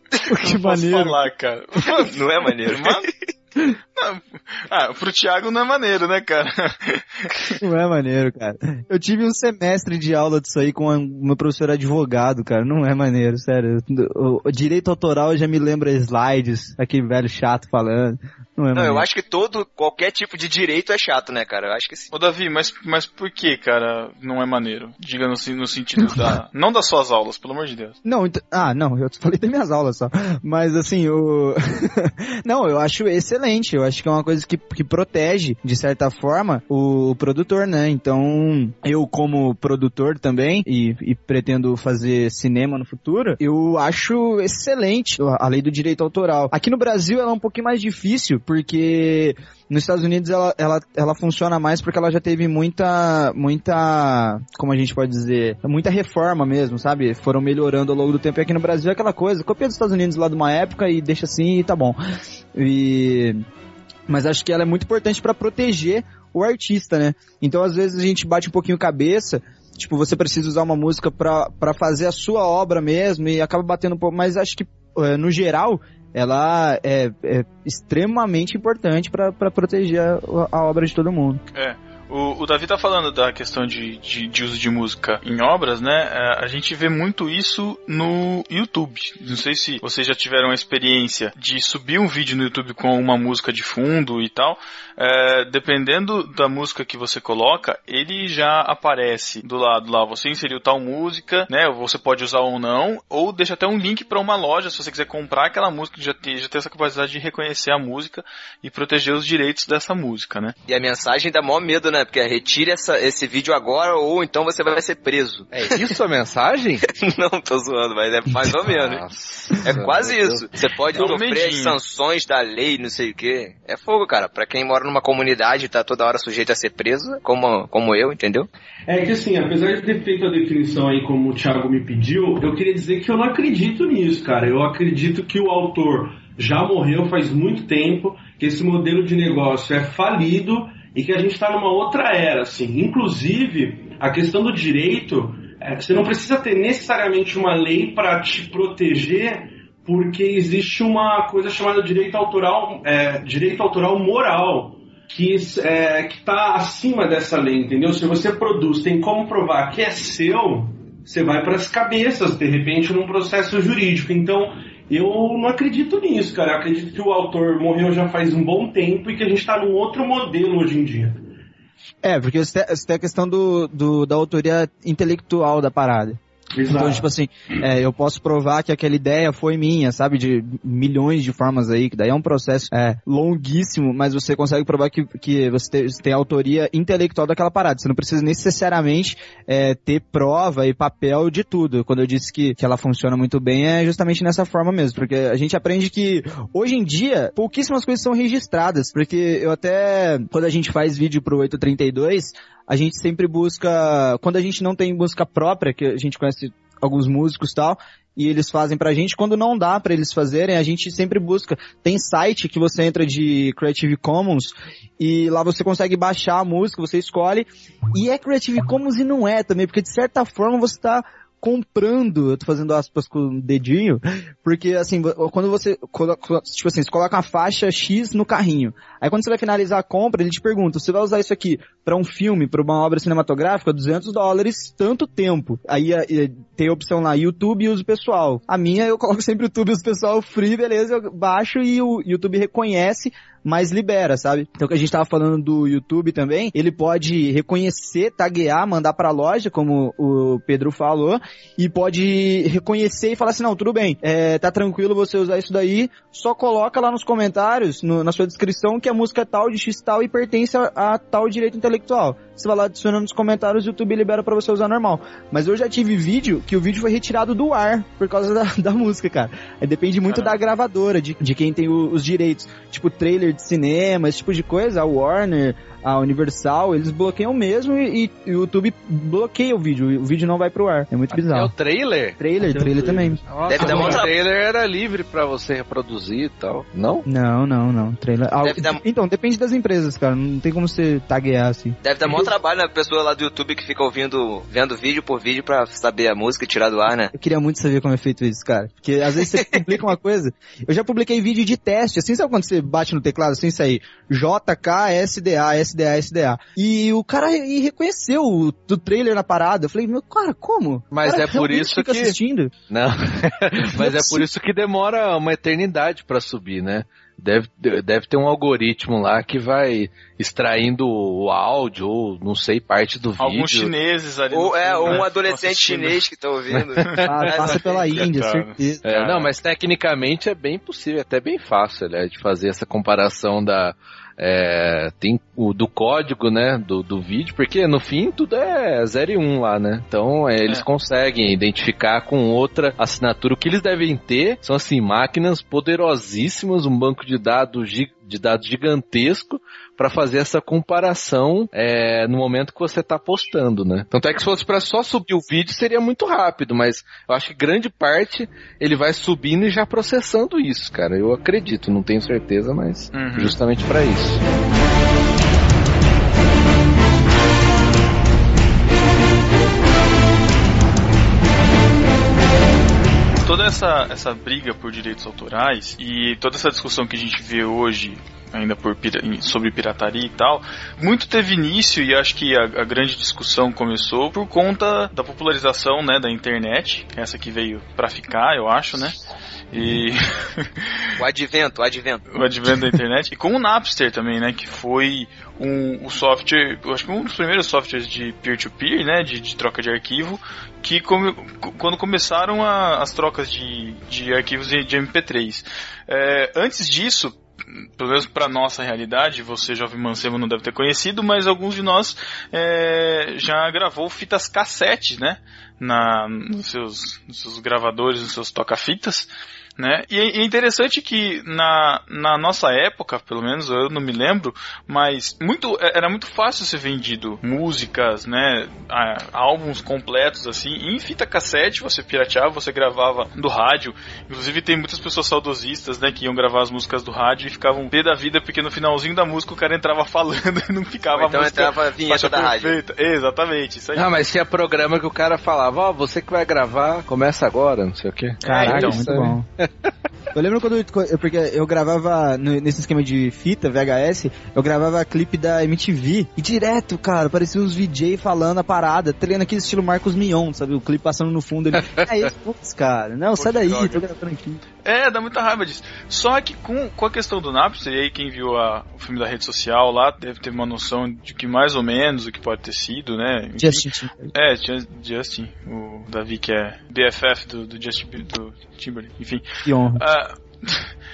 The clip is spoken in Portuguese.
Que Não maneiro. falar, cara. Não é maneiro. Mas- Não, ah, pro Thiago não é maneiro, né, cara? Não é maneiro, cara. Eu tive um semestre de aula disso aí com o meu professor advogado, cara. Não é maneiro, sério. O, o direito autoral já me lembra slides, aquele velho chato falando. Não é Não, eu acho que todo, qualquer tipo de direito é chato, né, cara? Eu acho que sim. Ô, Davi, mas, mas por que, cara, não é maneiro? Diga no, no sentido da. Não das suas aulas, pelo amor de Deus. Não, ent- ah, não, eu falei das minhas aulas só. Mas assim, o. não, eu acho excelente. Eu acho que é uma coisa que, que protege, de certa forma, o, produtor, né? Então, eu, como produtor também, e, e pretendo fazer cinema no futuro, eu acho excelente a lei do direito autoral. Aqui no Brasil ela é um pouquinho mais difícil, porque nos Estados Unidos ela, ela, ela funciona mais porque ela já teve muita, muita, como a gente pode dizer, muita reforma mesmo, sabe? Foram melhorando ao longo do tempo. E aqui no Brasil é aquela coisa, copia dos Estados Unidos lá de uma época e deixa assim e tá bom. E... Mas acho que ela é muito importante para proteger o artista, né? Então às vezes a gente bate um pouquinho cabeça, tipo, você precisa usar uma música pra fazer a sua obra mesmo e acaba batendo um pouco, mas acho que eh, no geral ela é, é extremamente importante pra proteger a, a obra de todo mundo. É. O, o Davi tá falando da questão de, de, de uso de música em obras, né? É, a gente vê muito isso no YouTube. Não sei se vocês já tiveram a experiência de subir um vídeo no YouTube com uma música de fundo e tal. É, dependendo da música que você coloca, ele já aparece do lado lá. Você inseriu tal música, né? Você pode usar ou não, ou deixa até um link para uma loja se você quiser comprar aquela música já tem, já tem essa capacidade de reconhecer a música e proteger os direitos dessa música, né? E a mensagem dá maior medo, né? Porque é, retire essa, esse vídeo agora ou então você vai ser preso. É isso a mensagem? Não, tô zoando, mas é mais ou menos. Nossa, É quase isso. Você pode um sofrer as sanções da lei, não sei o quê. É fogo, cara. Pra quem mora numa comunidade e tá toda hora sujeito a ser preso, como, como eu, entendeu? É que assim, apesar de ter feito a definição aí como o Thiago me pediu, eu queria dizer que eu não acredito nisso, cara. Eu acredito que o autor já morreu faz muito tempo, que esse modelo de negócio é falido e que a gente está numa outra era, assim. Inclusive, a questão do direito, é, você não precisa ter necessariamente uma lei para te proteger, porque existe uma coisa chamada direito autoral, é, direito autoral moral que é, está acima dessa lei, entendeu? Se você produz, tem como provar que é seu, você vai para as cabeças, de repente, num processo jurídico. Então, eu não acredito nisso, cara. Eu acredito que o autor morreu já faz um bom tempo e que a gente está num outro modelo hoje em dia. É, porque você tem a questão do, do- da autoria intelectual da parada. Então, tipo assim, é, eu posso provar que aquela ideia foi minha, sabe? De milhões de formas aí, que daí é um processo é, longuíssimo, mas você consegue provar que, que você, tem, você tem autoria intelectual daquela parada. Você não precisa necessariamente é, ter prova e papel de tudo. Quando eu disse que, que ela funciona muito bem, é justamente nessa forma mesmo. Porque a gente aprende que, hoje em dia, pouquíssimas coisas são registradas. Porque eu até, quando a gente faz vídeo pro 832, a gente sempre busca, quando a gente não tem música própria, que a gente conhece alguns músicos e tal, e eles fazem pra gente, quando não dá pra eles fazerem, a gente sempre busca. Tem site que você entra de Creative Commons e lá você consegue baixar a música, você escolhe, e é Creative Commons e não é também, porque de certa forma você tá comprando, eu tô fazendo aspas com o dedinho, porque assim, quando você, tipo assim, você coloca uma faixa X no carrinho, aí quando você vai finalizar a compra, ele te pergunta, você vai usar isso aqui pra um filme, pra uma obra cinematográfica, 200 dólares, tanto tempo. Aí eh, eh, tem a opção lá, YouTube e uso pessoal. A minha eu coloco sempre YouTube e uso pessoal free, beleza, eu baixo e o YouTube reconhece mas libera, sabe? Então que a gente tava falando do YouTube também, ele pode reconhecer, taguear, mandar pra loja, como o Pedro falou, e pode reconhecer e falar assim, não, tudo bem, é, tá tranquilo você usar isso daí, só coloca lá nos comentários, no- na sua descrição, que a música é tal, de X tal, e pertence a, a tal direito intelectual. intelectual você vai lá adicionando nos comentários e o YouTube libera pra você usar normal. Mas eu já tive vídeo que o vídeo foi retirado do ar por causa da, da música, cara. Aí depende muito da gravadora, de, de quem tem o- os direitos. Tipo, trailer de cinema, esse tipo de coisa, a Warner, a Universal, eles bloqueiam mesmo e, e o YouTube bloqueia o vídeo. O vídeo não vai pro ar. É muito É o bizarro. trailer? Trailer, trailer também. Nossa, Deve dar o mó tra- trailer era livre pra você reproduzir e tal. Não? Não, não, não. Trailer. Ah, dar- Então, depende das empresas, cara. Não tem como você taguear assim. Deve dar maior trabalho na pessoa lá do YouTube que fica ouvindo, vendo vídeo por vídeo pra saber a música e tirar do ar, né? Eu queria muito saber como é feito isso, cara. Porque às vezes você publica uma coisa. Eu já publiquei vídeo de teste, assim, sabe quando você bate no teclado assim, sair JK, SDA, SDA, SDA. E o cara re- reconheceu o do trailer na parada. Eu falei, meu, cara, como? Mas cara é por isso fica que- assistindo. Não. Mas é por isso que demora uma eternidade pra subir, né? Deve, deve ter um algoritmo lá que vai extraindo o áudio, ou não sei, parte do vídeo. Alguns chineses ali. Ou é, ou um né, adolescente chinês que tá ouvindo. Ah, passa pela Índia, cara. certeza. É, não, mas tecnicamente é bem possível, até bem fácil, né, de fazer essa comparação da é, tem o do código, né, do, do vídeo, porque no fim tudo é 0 e 1 um lá, né? Então é, eles É. conseguem identificar com outra assinatura. O que eles devem ter são assim máquinas poderosíssimas, um banco de dados de dados gigantesco para fazer essa comparação é, no momento que você está postando, né? Tanto é que se fosse para só subir o vídeo seria muito rápido, mas eu acho que grande parte ele vai subindo e já processando isso, cara. Eu acredito, não tenho certeza, mas Uhum. justamente para isso. Toda essa, essa briga por direitos autorais e toda essa discussão que a gente vê hoje ainda por sobre pirataria e tal, muito teve início e acho que a, a grande discussão começou por conta da popularização né, da internet, essa que veio pra ficar, eu acho, né? E O advento, o advento. o advento da internet. E com o Napster também, né? Que foi um, o software, acho que um dos primeiros softwares de peer-to-peer, né? De, de troca de arquivo, que come- co- quando começaram a- as trocas de, de arquivos de, de MP3. É, antes disso, pelo menos para nossa realidade, você jovem mancebo não deve ter conhecido, mas alguns de nós é, já gravou fitas cassete, né? Na, nos, seus, nos seus gravadores, nos seus toca-fitas. Né? E é é interessante que na, na nossa época, pelo menos eu não me lembro, mas muito é- era muito fácil ser vendido músicas, né, a- álbuns completos assim, em fita cassete, você pirateava, você gravava do rádio. Inclusive tem muitas pessoas saudosistas, né, que iam gravar as músicas do rádio e ficavam pé da vida porque no finalzinho da música o cara entrava falando e não ficava Ou então a música entrava a vinheta da rádio. perfeita. Exatamente, isso aí. Ah, mas tinha programa que o cara falava, ó, você que vai gravar, começa agora, não sei o quê. Caraca, então, muito bom. Eu lembro quando, eu- porque eu gravava nesse esquema de fita, VHS, eu gravava clipe da MTV e direto, cara, parecia uns VJ falando a parada, treinando aquele estilo Marcos Mion, sabe? O clipe passando no fundo ele. É esse, putz, cara. Não, sai que daí, droga. tô gravando aqui. É, dá muita raiva disso. Só que com, com a questão do Napster, e aí quem viu a- o filme da rede social lá deve ter uma noção de que mais ou menos o que pode ter sido, né? Enfim. Justin. É, Justin, o Davi que é BFF do, do Justin do Timberlake, enfim. Que honra. Ah,